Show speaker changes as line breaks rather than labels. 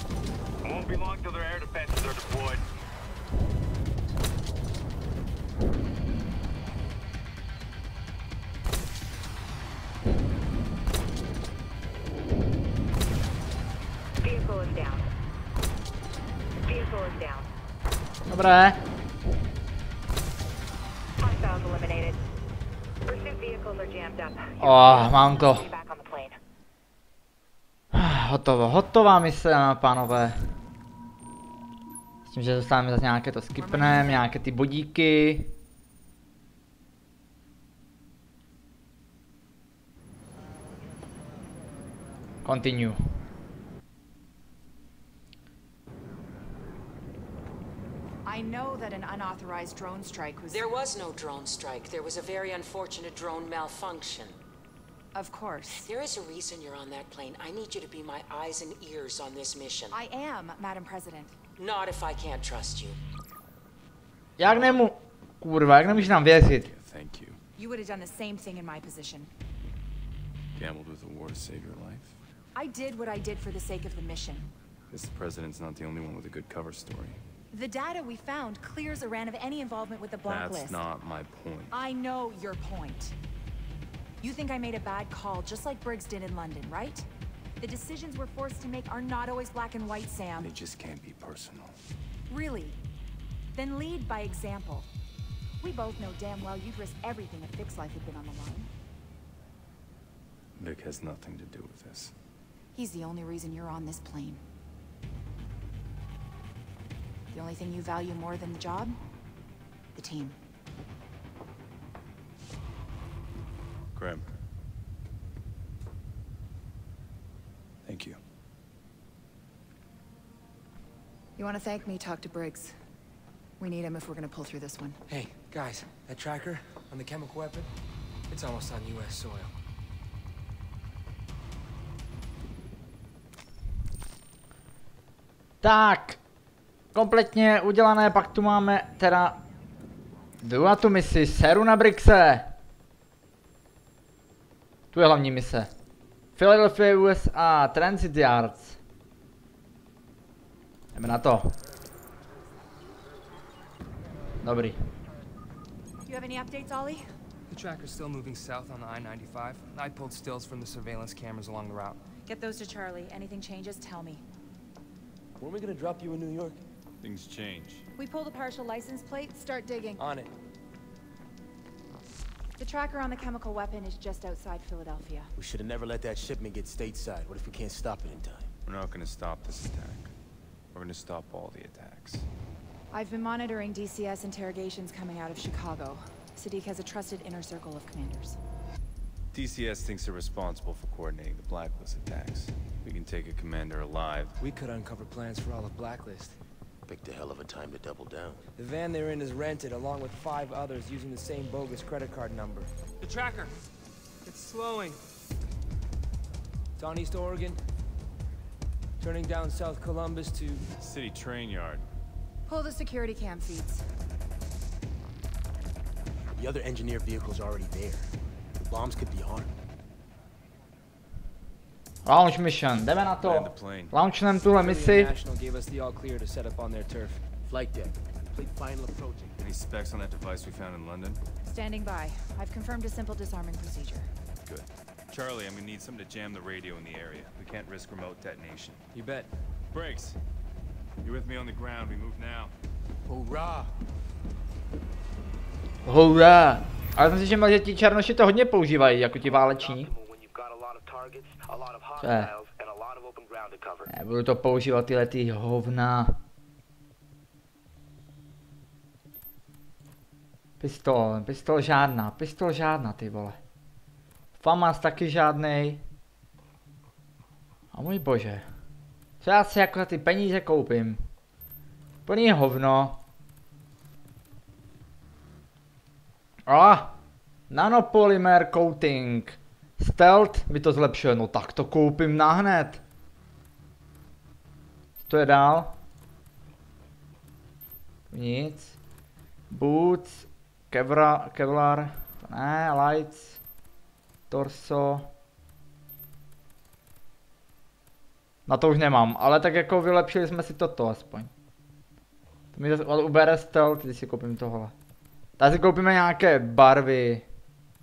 Won't be long till their air defenses are deployed.
Vehicle is down. Vehicle is down.
Dobré. Oh, mám to. Hotovo, hotová mise, pánové. S tím, že dostáváme zase nějaké to skipneme, nějaké ty bodíky. Continue.
I know that an unauthorized drone strike was.
There was no drone strike. There was a very unfortunate drone malfunction.
Of course.
There is a reason you're on that plane. I need you to be my eyes and ears on this mission.
I am, Madam President.
Not if I can't trust you.
Jak nemu... Kurva, jak nemůžeš nám věřit?
Yeah, thank you.
You would have done the same thing in my position.
Gambled with a war to save your life.
I did what I did for the sake of the mission.
This president's not the only one with a good cover story.
The data we found clears Iran of any involvement with the blacklist.
That's not my point.
I know your point. You think I made a bad call, just like Briggs did in London, right? The decisions we're forced to make are not always black and white, Sam.
They just can't be personal.
Really? Then lead by example. We both know damn well you'd risk everything if Vic's life had been on the line.
Vic has nothing to do with this.
He's the only reason you're on this plane. The only thing you value more than the job? The team.
Grim. Thank you.
You want to thank me, talk to Briggs. We need him if we're gonna pull through this one.
Hey, guys, that tracker on the chemical weapon, it's almost on U.S. soil.
Tak. Kompletně udělané, pak tu máme teda... Jdu na tu misi, seru na Brixe. Tu je hlavní mise. Philadelphia, USA, Transit Yards. Jdeme na to. Dobrý.
You have any updates, Ollie?
The tracker's still moving south on the I-95. I pulled stills from the surveillance cameras along the route.
Get those to Charlie. Anything changes, tell me.
Weren't we gonna drop you in New York?
Things change.
We pull the partial license plate, start digging.
On it.
The tracker on the chemical weapon is just outside Philadelphia.
We should have never let that shipment get stateside. What if we can't stop it in time?
We're not gonna stop this attack. We're gonna stop all the attacks.
I've been monitoring DCS interrogations coming out of Chicago. Sadiq has a trusted inner circle of commanders.
DCS thinks they're responsible for coordinating the Blacklist attacks. We can take a commander alive.
We could uncover plans for all of Blacklist.
Picked a hell of a time to double down.
The van they're in is rented along with five others using the same bogus credit card number. The tracker! It's slowing. It's on East Oregon. Turning down South Columbus to...
City train yard.
Pull the security cam feeds.
The other engineer vehicle's already there. The bombs could be armed.
Launch mission, jdeme na to.
the plane.
Launchnem tuhle misi.
Any specs on that device we found in London?
Standing by. I've confirmed a simple disarming procedure.
Good. Charlie, I'm gonna need something to jam the radio in the area. We can't risk remote detonation.
You bet.
Briggs, you're with me on the ground. We move now.
Hoorah!
Hurá! Ale jsem si všiml, že ti černoši to hodně používají, jako ti váleční. Co je? Ne, budu to používat tyhle ty hovna. Pistol, pistol žádná, pistol žádná ty vole. Famas taky žádnej. A můj bože. Co já si jako za ty peníze koupím? Plný hovno. A, nanopolymer coating. Stealth by to zlepšuje, no tak to koupím nahned. To je dál. Nic. Boots. Kevra, Kevlar. To ne, lights. Torso. Na to už nemám, ale tak jako vylepšili jsme si toto aspoň. To mi zase ubere stealth, když si koupím tohle. Tady si koupíme nějaké barvy.